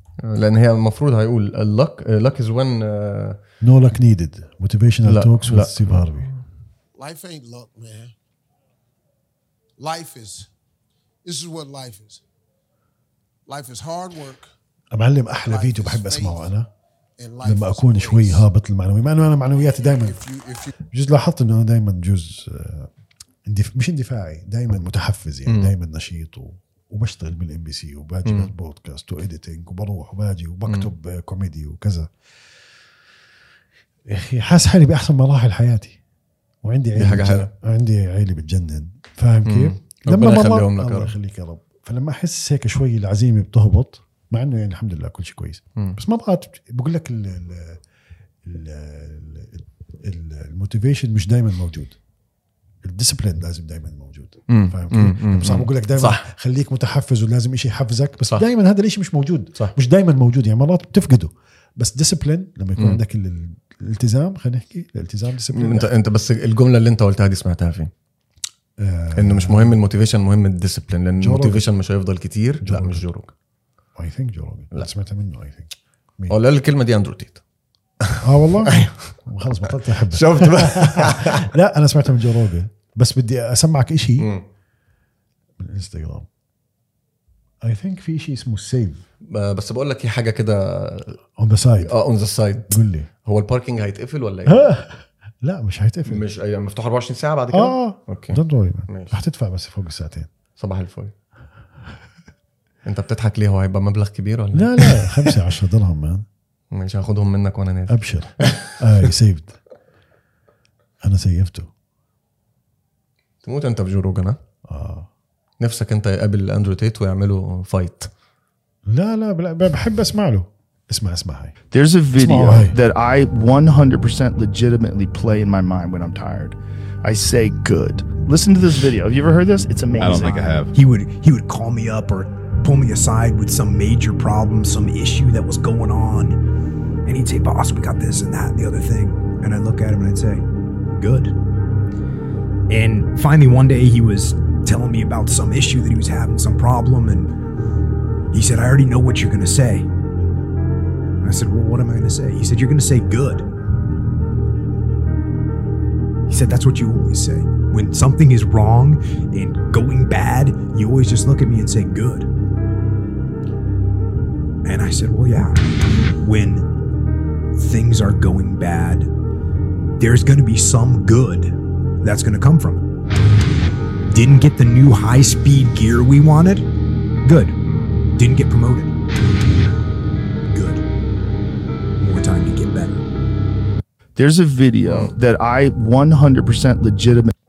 لان هي المفروض هيقول luck luck is when uh, نو لك نيدد موتيفيشنال لا، توكس لا. وذ ستيف هارفي Life ain't luck, man. Life is, this is what life is. Life is hard work معلم احلى Life فيديو is بحب اسمعه faith. انا and life لما is اكون شوي grace. هابط المعنوي مع انه انا معنوياتي دائما If you, if you, بجوز لاحظت انه انا دائما بجوز آه، اندف... مش اندفاعي دائما متحفز يعني دائما نشيط و... وبشتغل بالام بي سي وباجي بالبودكاست واديتنج وبروح وباجي وبكتب آه، كوميدي وكذا يا اخي حاسس حالي باحسن مراحل حياتي وعندي عيله حاجة بتج- حلوة. عندي عيله بتجنن فاهم كيف؟ ربنا مرة- يخليهم لك يا الله رب. يخليك يا رب فلما احس هيك شوي العزيمه بتهبط مع انه يعني الحمد لله كل شيء كويس مم. بس مرات بقول لك ال- ال- ال- ال- الموتيفيشن مش دائما موجود الديسبلين لازم دائما موجود مم. فاهم مم. كيف؟ بس عم بقول لك دائما صح. خليك متحفز ولازم شيء يحفزك بس صح. دائما هذا الشيء مش موجود صح. مش دائما موجود يعني مرات بتفقده بس ديسبلين لما يكون مم. عندك ال- ال- الالتزام خلينا نحكي الالتزام ديسبلين انت انت بس الجمله اللي انت قلتها دي سمعتها فين؟ انه مش مهم الموتيفيشن مهم الديسبلين لان جو روجن. الموتيفيشن مش هيفضل كتير جو لا روجن. مش جو روجن اي ثينك جو روجن سمعتها منه اي ثينك هو اللي قال الكلمه اه، دي اندرو تيت اه والله خلص بطلت احبه أيوه. شفت بقى لا انا سمعتها من جو روجن بس بدي اسمعك شيء من الانستغرام اي ثينك في شيء اسمه السيف بس بقول لك في حاجه كده اون ذا سايد اه اون ذا سايد قول لي هو الباركينج هيتقفل ولا ايه؟ لا مش هيتقفل مش أي- مفتوح 24 ساعه بعد كده؟ اه اوكي دونت وري ماشي. رح تدفع بس فوق الساعتين صباح الفل انت بتضحك ليه هو هيبقى مبلغ كبير ولا لا لا 5 10 درهم آه، مان إيه؟ مش هاخدهم منك وانا نازل ابشر اي سيفد انا سيفته تموت انت بجو روجن ها؟ اه نفسك انت يقابل اندرو تيت ويعملوا فايت لا لا بلا- بحب اسمع له اسمع اسمع هاي There's a Small video eye. that I 100% legitimately play in my mind when I'm tired. I say good. Listen to this video. Have you ever heard this? It's amazing. have. he would he would call me up or pull me aside with some major problem, some issue that was going on, and he'd say, "Boss, we got this and that and the other thing," and I'd look at him and I'd say, "Good." And finally, one day he was telling me about some issue that he was having, some problem, and he said, "I already know what you're gonna say." And I said, "Well, what am I gonna say?" He said, "You're gonna say good." He said, That's what you always say. When something is wrong and going bad, you always just look at me and say, Good. And I said, Well, yeah. When things are going bad, there's going to be some good that's going to come from it. Didn't get the new high speed gear we wanted? Good. Didn't get promoted? Good. More time to get better. There's a video that I 100% legitimately